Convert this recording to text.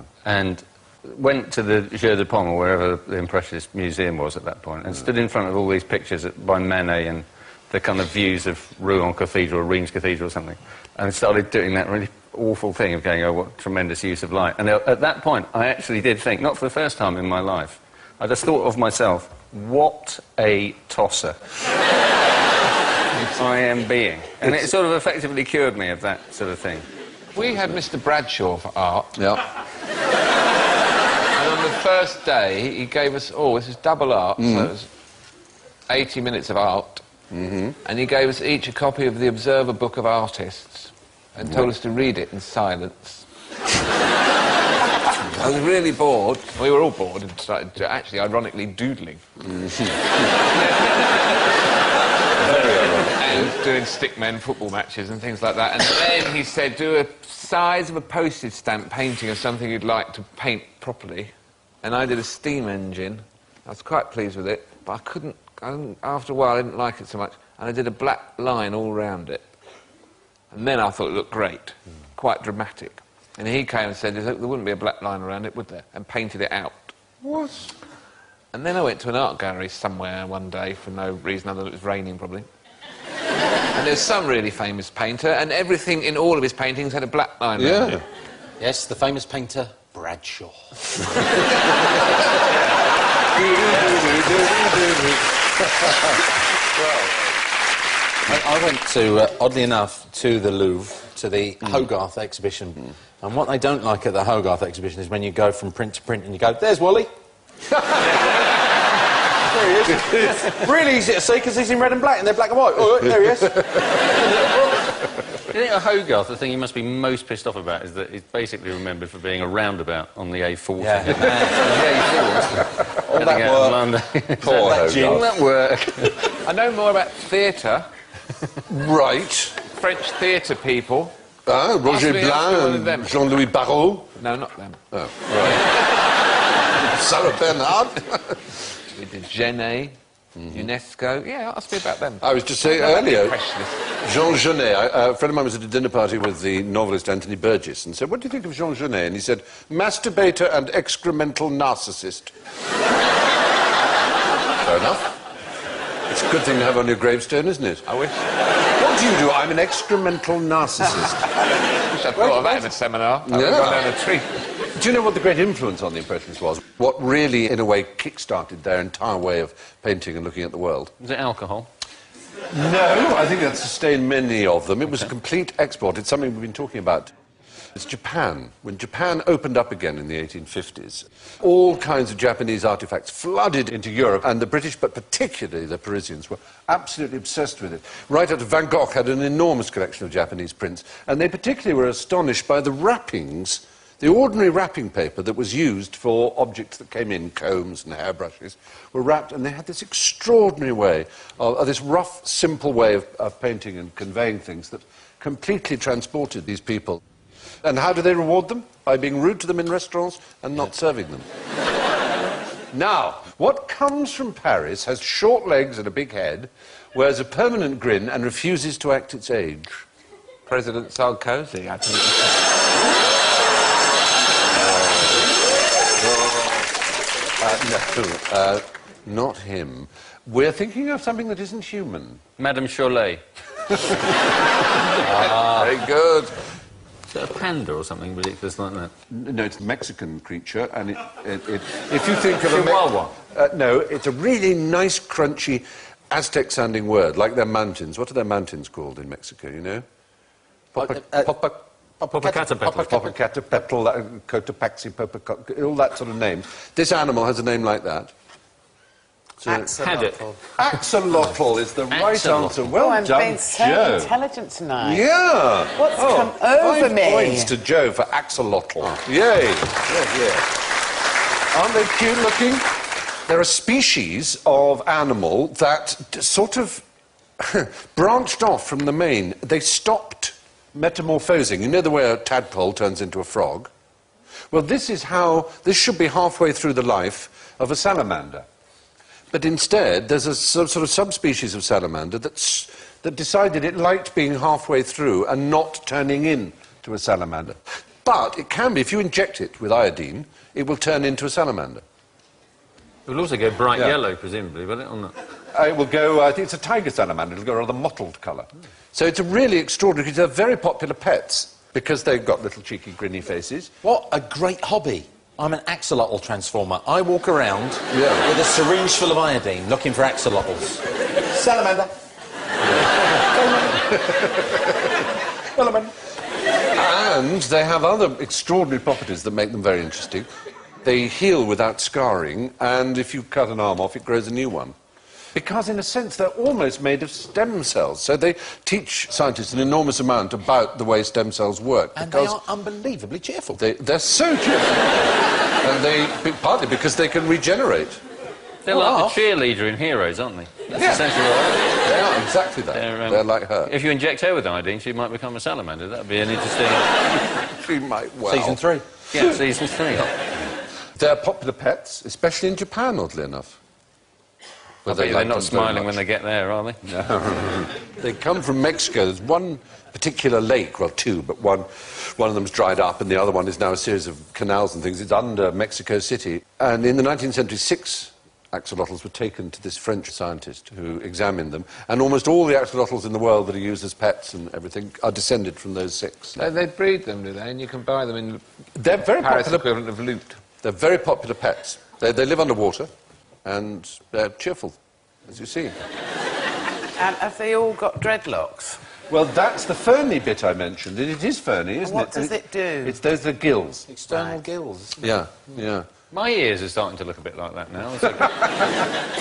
and went to the Jeu de Paume or wherever the Impressionist Museum was at that point and stood in front of all these pictures by Manet and the kind of views of Rouen Cathedral or Reims Cathedral or something and started doing that really awful thing of going, oh, what tremendous use of light. And at that point, I actually did think, not for the first time in my life, I just thought of myself, what a tosser I am being. And it sort of effectively cured me of that sort of thing. We had Mr. Bradshaw for art, Yeah. and on the first day he gave us all. This is double art, Mm-hmm. so it was 80 minutes of art, mm-hmm. and he gave us each a copy of the Observer Book of Artists, and told us to read it in silence. I was really bored. We were all bored and started to- actually, ironically, doodling. and doing stickmen football matches and things like that. And then he said, do a size of a postage stamp painting of something you'd like to paint properly. And I did a steam engine. I was quite pleased with it, but I couldn't, I after a while, I didn't like it so much. And I did a black line all round it. And then I thought it looked great, quite dramatic. And he came and said, there wouldn't be a black line around it, would there? And painted it out. What? And then I went to an art gallery somewhere one day for no reason other than it was raining, probably. and there's some really famous painter, and everything in all of his paintings had a black line around Yeah. it. Yes, the famous painter Bradshaw. I, I went to, uh, oddly enough, to the Louvre, to the Hogarth exhibition. And what they don't like at the Hogarth exhibition is when you go from print to print and you go, there's Wally. there he is. really easy to see because he's in red and black and they're black and white. Oh, there he is. You think of Hogarth, the thing he must be most pissed off about is that he's basically remembered for being a roundabout on the A40. Yeah. the A4. All that Heading out of work. Poor Hogarth. All that work. I know more about theatre, Right. French theatre people. Ah, Roger Ask me- ask me one of Blanc and Jean-Louis Barrault. No, not them. Oh, right. Sarah Bernhardt. We did Genet, Ionesco. Yeah, ask me about them. I was just saying earlier, Jean Genet, I- uh, a friend of mine was at a dinner party with the novelist Anthony Burgess and said, What do you think of Jean Genet? And he said, Masturbator and excremental narcissist. Fair enough. It's a good thing to have on your gravestone, isn't it? I wish. What do you do? I'm an excremental narcissist. wish I'd thought of that in a seminar. I would have gone down a tree. do you know what the great influence on the Impressionists was? What really, in a way, kick-started their entire way of painting and looking at the world? Was it alcohol? No, I think that sustained many of them. It was a complete export. It's something we've been talking about. It's Japan. When Japan opened up again in the 1850s, all kinds of Japanese artifacts flooded into Europe, and the British, but particularly the Parisians, were absolutely obsessed with it. Right out of Van Gogh had an enormous collection of Japanese prints, and they particularly were astonished by the wrappings the ordinary wrapping paper that was used for objects that came in, combs and hairbrushes, were wrapped, and they had this extraordinary way, of, of this rough, simple way of, of painting and conveying things that completely transported these people. And how do they reward them? By being rude to them in restaurants and not serving them. now, what comes from Paris has short legs and a big head, wears a permanent grin, and refuses to act its age. President Sarkozy, I think. Uh, no, uh, not him. We're thinking of something that isn't human. Madame Cholet. Very good. A panda or something ridiculous like that? No, it's a Mexican creature, and it, it, it, if you think of a... Chihuahua. Uh, no, it's a really nice, crunchy, Aztec-sounding word, like their mountains. What are their mountains called in Mexico, you know? Popa, Uh, uh, Popa, Popocatépetl. Popocatépetl, uh, Cotopaxi, Popac- all that sort of name. This animal has a name like that. So- Haddock. Axolotl is the right Axolotl. answer. Well oh, I'm done, being so Jo. intelligent tonight. Yeah. What's oh, come over five me? points to Jo for axolotl. Yay. Yeah, yeah. Aren't they cute looking? They're a species of animal that d- sort of branched off from the main. They stopped metamorphosing. You know the way a tadpole turns into a frog? Well, this is how, this should be halfway through the life of a salamander. But instead, there's a sort of subspecies of salamander that's, that decided it liked being halfway through and not turning into a salamander. But it can be, if you inject it with iodine, it will turn into a salamander. It will also go bright Yeah. yellow, presumably, will it? Or not? Uh, it will go, I think it's a tiger salamander, it'll go a rather mottled colour. So it's a really extraordinary, they're very popular pets because they've got little cheeky, grinny faces. What a great hobby. I'm an axolotl transformer. I walk around Yeah. with a syringe full of iodine looking for axolotls. Salamander. Salamander. And they have other extraordinary properties that make them very interesting. They heal without scarring, and if you cut an arm off, it grows a new one. Because, in a sense, they're almost made of stem cells. So they teach scientists an enormous amount about the way stem cells work. And they are unbelievably cheerful. they, they're so cheerful. and they, partly because they can regenerate. They're Well, like the cheerleader in Heroes, aren't they? That's Yeah. essentially what they are. They are exactly that. They're, They're, um, like her. If you inject her with iodine, she might become a salamander. That'd be an interesting... She might well. Season three. yeah, season three. They're popular pets, especially in Japan, oddly enough. I Where bet you like they're not them very smiling when they get there, are they? No. they come from Mexico. There's one particular lake, well, two, but one, one of them's dried up, and the other one is now a series of canals and things. It's under Mexico City. And in the 19th century, six axolotls were taken to this French scientist who examined them. And almost all the axolotls in the world that are used as pets and everything are descended from those six. They, they breed them, do they? And you can buy them in They're very Paris popular. equivalent of loot. They're very popular pets. They, they live underwater, and they're cheerful, as you see. And have they all got dreadlocks? Well, that's the ferny bit I mentioned. And it is ferny, isn't what it? What does it do? It's those are gills. External gills. Yeah, yeah. My ears are starting to look a bit like that now. It's like-